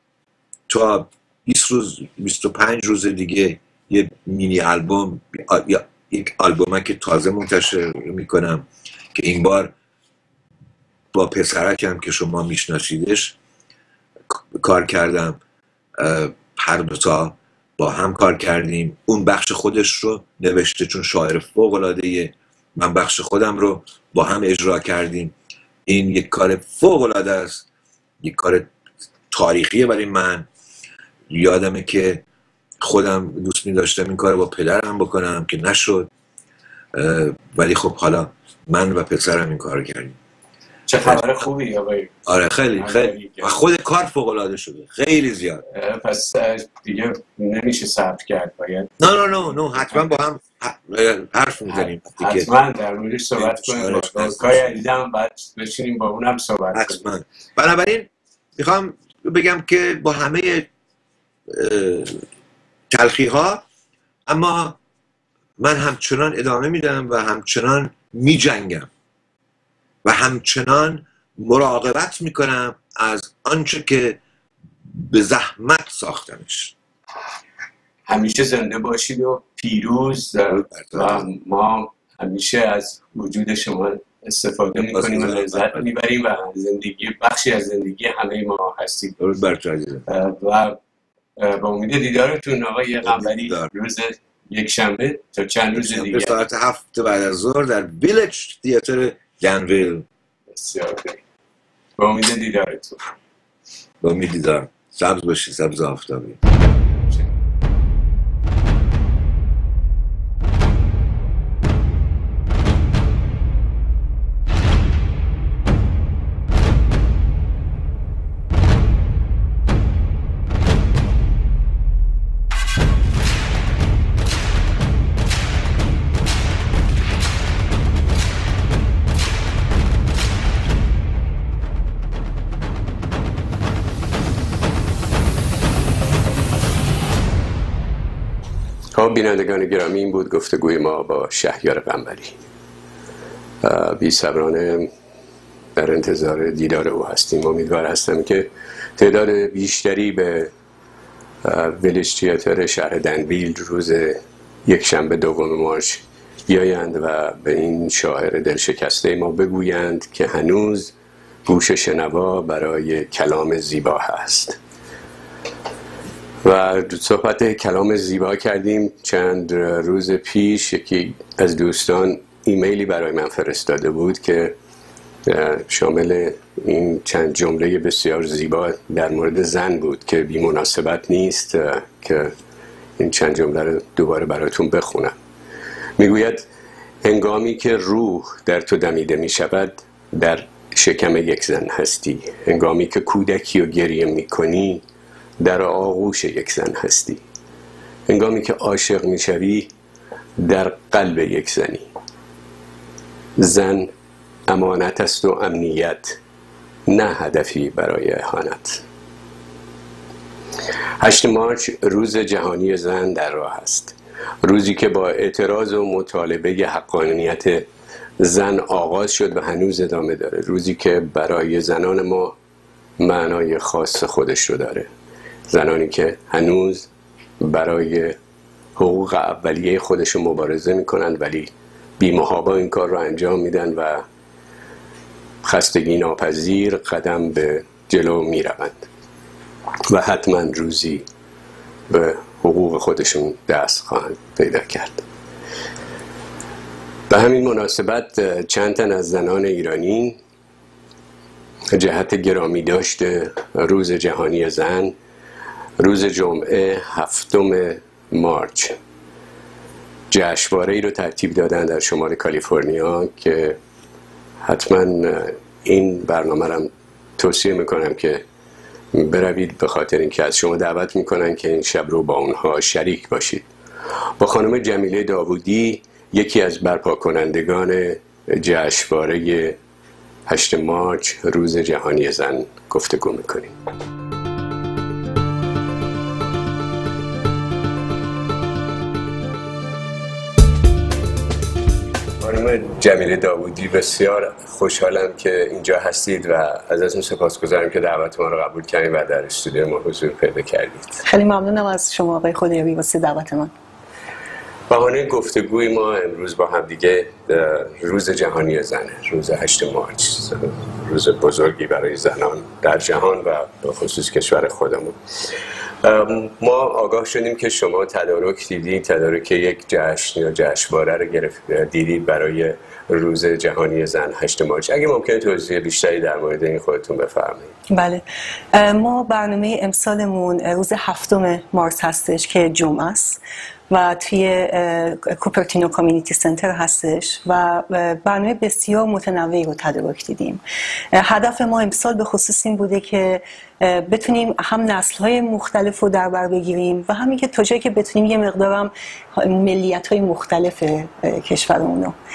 تا 20 روز 25 روز دیگه یه مینی آلبوم یا یک آلبوم که تازه منتشر می‌کنم که این بار با پسرکم که شما میشناسیدش کار کردم. هر دوتا با هم کار کردیم. اون بخش خودش رو نوشته چون شاعر فوق العاده من بخش خودم رو با هم اجرا کردیم. این یک کار فوق العاده است. یک کار تاریخیه برای من. یادمه که خودم دوست می داشتم این کار با پدرم بکنم که نشد. ولی خب حالا من و پسرم این کار کردیم. چه خبر خوبی آقای آره خیلی خیلی. خود کار فوق العاده شده. خیلی زیاد. پس دیگه نمیشه صبر کرد باید. نه نه نه نه حتما با هم حرف می‌زنیم حتما در موردش صحبت کنیم. کاری دیدم بعد بشینیم با اونم صحبت حتما. بنابراین می‌خوام بگم که با همه تلخی ها اما من همچنان ادامه میدم و همچنان میجنگم. و همچنان مراقبت می‌کنم از آنچه که به زحمت ساختمش. همیشه زنده باشید و پیروز و ما همیشه از وجود شما استفاده می‌کنیم و لذت می‌بریم و زندگی بخشی از زندگی همه ما هستیم. و با امید دیدارتون آقای قنبری روز یک شنبه تا چند روز دیگه ساعت هفت بعد از ظهر در ویلج تیاتر دنویل بسیار با امید دیدارتون با امید دیدار سبز باشی سبز آفتابی. بینندگان گرامی این بود گفتگوی ما با شهیار قنبری بی سبرانه در انتظار دیدار او هستیم. امیدوار هستم که تعداد بیشتری به ویلیج تیاتر شهر دنویل روز یک شنبه دوم مارچ بیایند و به این شاعر دلشکسته ما بگویند که هنوز گوش شنوا برای کلام زیبا هست. و صحبت کلام زیبا کردیم. چند روز پیش یکی از دوستان ایمیلی برای من فرستاده بود که شامل این چند جمله بسیار زیبا در مورد زن بود که بی مناسبت نیست که این چند جمله رو دوباره براتون بخونم. می‌گوید هنگامی که روح در تو دمیده می شود در شکم یک زن هستی. هنگامی که کودکی و گریه می کنی در آغوش یک زن هستی. هنگامی که عاشق می‌شوی در قلب یک زنی. زن امانت است و امنیت نه هدفی برای اهانت. هشت مارچ روز جهانی زن در راه است. روزی که با اعتراض و مطالبه حقانیت زن آغاز شد و هنوز ادامه داره. روزی که برای زنان ما معنای خاص خودش رو داره. زنانی که هنوز برای حقوق اولیه خودشون مبارزه می‌کنند ولی بیمهابا این کار رو انجام میدن و خستگی ناپذیر قدم به جلو می‌روند و حتما روزی به حقوق خودشون دست خواهند پیدا کرد. به همین مناسبت چند تن از زنان ایرانی جهت گرامی داشته روز جهانی زن. روز جمعه هفتم مارچ. جشنواره ای رو ترتیب دادن در شمال کالیفرنیا که حتما این برنامه رو توصیه می‌کنم که بروید به خاطر اینکه از شما دعوت می‌کنن که این شب رو با اونها شریک باشید. با خانم جمیله داوودی یکی از برپا کنندگان جشنواره 8 مارچ روز جهانی زن گفتگو می‌کنیم. خانم جمیله داوودی بسیار خوشحالم که اینجا هستید و از ازتون سپاسگزارم که دعوت ما رو قبول کردید و در استودیو ما حضور پیدا کردید. خیلی ممنونم از شما آقای خدیوی واسه دعوت من. بهانه گفتگوی ما امروز با هم دیگه روز جهانی زنه. روز 8 مارچ روز بزرگی برای زنان در جهان و به خصوص کشور خودمون. ما آگاه شدیم که شما تدارک دیدید تدارک یک جشن یا جشنواره رو گرفت دیدید برای روز جهانی زن 8 مارچ. اگه ممکن توضیح بیشتری در مورد این خودتون بفرمایید. بله. ما برنامه امسالمون روز هفتم مارس هستش که جمعه است. و توی کوپرتینو کامیونیتی سنتر هستش و برنامه بسیار متنوعی رو تدارک دیدیم. هدف ما امسال به خصوص این بوده که بتونیم هم نسل های مختلف رو در بر بگیریم و همین که تا جایی که بتونیم یه مقدارم ملیت های مختلف کشورمون رو.